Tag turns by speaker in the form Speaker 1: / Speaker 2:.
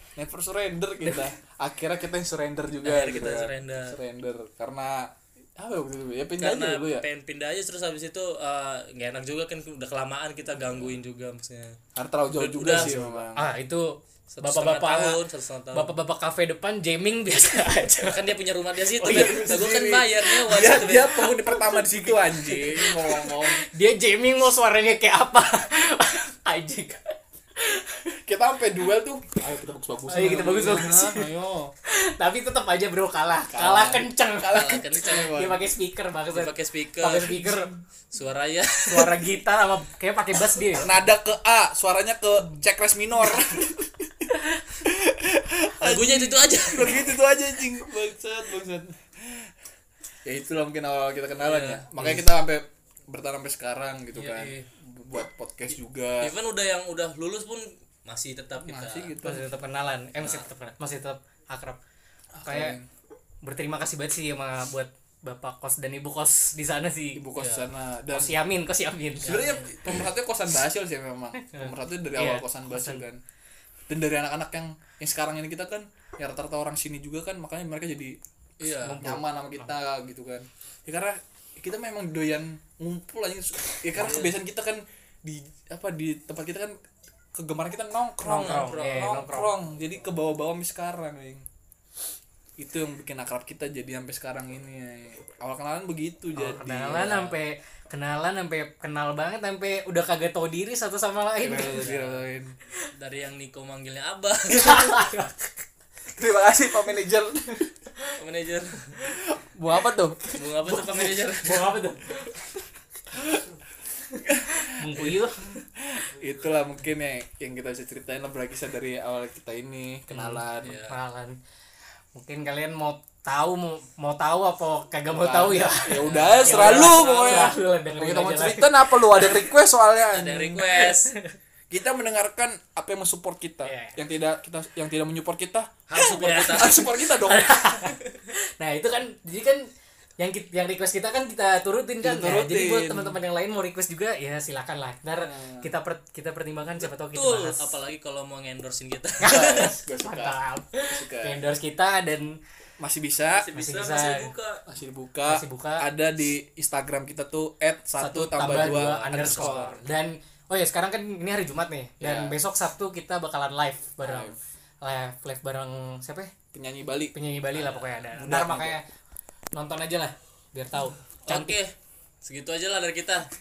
Speaker 1: never surrender kita akhirnya kita yang surrender juga
Speaker 2: Akhirnya
Speaker 1: gitu
Speaker 2: kita
Speaker 1: kan.
Speaker 2: surrender.
Speaker 1: surrender karena apa ya waktu itu ya pindah aja
Speaker 2: karena
Speaker 1: dulu ya
Speaker 2: pengen pindah aja terus habis itu eh, nggak enak juga kan udah kelamaan kita gangguin juga maksudnya
Speaker 1: karena terlalu jauh
Speaker 2: Udah-
Speaker 1: juga
Speaker 2: udah
Speaker 1: sih
Speaker 2: sih.
Speaker 1: memang
Speaker 3: ah itu
Speaker 2: Satu setengah tahun,
Speaker 3: bapak-bapak
Speaker 2: satu setengah tahun.
Speaker 3: bapak-bapak kafe depan jamming biasa aja
Speaker 2: kan dia punya rumah dia situ
Speaker 1: Oh,
Speaker 2: oh,
Speaker 1: iya,
Speaker 2: gue kan
Speaker 1: sendiri. Iya.
Speaker 2: bayar nyewa
Speaker 1: dia
Speaker 2: situ,
Speaker 1: dia
Speaker 2: Ben.
Speaker 1: penghuni pertama di situ anjing ngomong
Speaker 3: dia jamming mau suaranya kayak apa anjing
Speaker 1: kita sampai duel tuh ayo kita bagus bagus
Speaker 3: Ayo Oh, iya, kita bagus-bagusan.
Speaker 1: ayo
Speaker 3: gitu, tapi tetap aja bro kalah kalah kenceng
Speaker 2: Kalah Kan kenceng
Speaker 3: dia pakai speaker
Speaker 1: Iya,
Speaker 3: banget
Speaker 2: Dia pakai speaker ya.
Speaker 3: pakai speaker
Speaker 2: suaranya
Speaker 3: suara gitar sama kayak pakai bass dia ya.
Speaker 1: nada ke A suaranya ke cekres minor
Speaker 2: lagunya itu, itu aja
Speaker 1: begitu tuh aja anjing bangsat bangsat ya itulah mungkin awal kita kenalan
Speaker 2: Iya.
Speaker 1: ya makanya kita sampai bertahan sampai sekarang gitu
Speaker 2: Iya,
Speaker 1: kan
Speaker 2: iya.
Speaker 1: buat podcast juga
Speaker 2: even udah yang udah lulus pun masih tetap kita
Speaker 1: Iya. masih gitu
Speaker 3: masih tetap kenalan eh masih tetap masih tetap akrab kayak berterima kasih banget sih sama buat bapak kos dan ibu kos di sana sih
Speaker 1: ibu kos Iya. sana dan
Speaker 3: kos Yamin kos Yamin
Speaker 1: sebenarnya pemerhatiannya kosan Basil sih memang pemerhatiannya dari
Speaker 3: Iya,
Speaker 1: awal kosan Basil kan dan dari anak-anak yang yang sekarang ini kita kan ya rata-rata orang sini juga kan makanya mereka jadi
Speaker 2: iya
Speaker 1: nyaman sama kita gitu kan ya karena kita memang doyan ngumpul aja ya karena kebiasaan kita kan di apa di tempat kita kan kegemaran kita nongkrong
Speaker 3: Nongkrong,
Speaker 1: nongkrong,
Speaker 3: iya, nongkrong.
Speaker 1: nongkrong. jadi ke bawah-bawah sampai sekarang Ling. itu yang bikin akrab kita jadi sampai sekarang ini ya. awal kenalan begitu jadi
Speaker 3: kenalan sampai kenalan sampai kenal banget sampai udah kagak tahu diri satu sama lain
Speaker 1: Iya, Kira-kirain.
Speaker 2: dari yang Niko manggilnya abah gitu,
Speaker 1: terima kasih pak manajer
Speaker 2: manajer
Speaker 1: bu apa tuh
Speaker 2: mau apa tuh Pak manajer
Speaker 3: Bawa apa tuh Bung Puyuh
Speaker 1: itulah mungkin ya yang kita bisa ceritain lah berkisah dari awal kita ini kenalan
Speaker 2: Iya.
Speaker 3: kenalan mungkin kalian mau tahu mau, mau tahu apa kagak mau tahu ya
Speaker 1: ya udah Iya, serah lu pokoknya
Speaker 3: Serah lu lah, dengerin
Speaker 1: Kalau kita mau
Speaker 3: aja lah.
Speaker 1: cerita apa lu ada request soalnya
Speaker 2: ada yang request
Speaker 1: kita mendengarkan apa yang mensupport kita
Speaker 3: Iya.
Speaker 1: yang tidak kita yang tidak menyupport kita
Speaker 2: harus support Iya. kita
Speaker 1: harus support kita dong
Speaker 3: nah itu kan jadi kan yang kita, yang request kita kan kita turutin kan
Speaker 1: Kita
Speaker 3: Nah, jadi buat
Speaker 1: turutin. Nah.
Speaker 3: teman-teman yang lain mau request juga ya silakan lah ntar kita per- kita pertimbangkan siapa tahu kita
Speaker 2: betul
Speaker 3: bahas
Speaker 2: apalagi kalau mau endorsein kita
Speaker 1: Gua suka.
Speaker 3: mantap
Speaker 1: Suka.
Speaker 3: endorse kita dan
Speaker 1: masih bisa
Speaker 2: masih
Speaker 3: Masih
Speaker 2: bisa
Speaker 3: bisa.
Speaker 2: masih buka
Speaker 1: masih dibuka
Speaker 3: Masih buka.
Speaker 1: ada di Instagram kita tuh at satu tambah
Speaker 3: dua
Speaker 1: dua underscore
Speaker 3: dan oh ya sekarang kan ini hari Jumat nih dan
Speaker 1: Ya.
Speaker 3: besok Sabtu kita bakalan live bareng
Speaker 1: Live.
Speaker 3: live live bareng siapa ya?
Speaker 1: penyanyi Bali
Speaker 3: penyanyi Bali lah pokoknya ada
Speaker 1: Mudah,
Speaker 3: ntar
Speaker 1: mudah.
Speaker 3: makanya nonton aja lah biar tahu
Speaker 2: oke segitu aja lah dari kita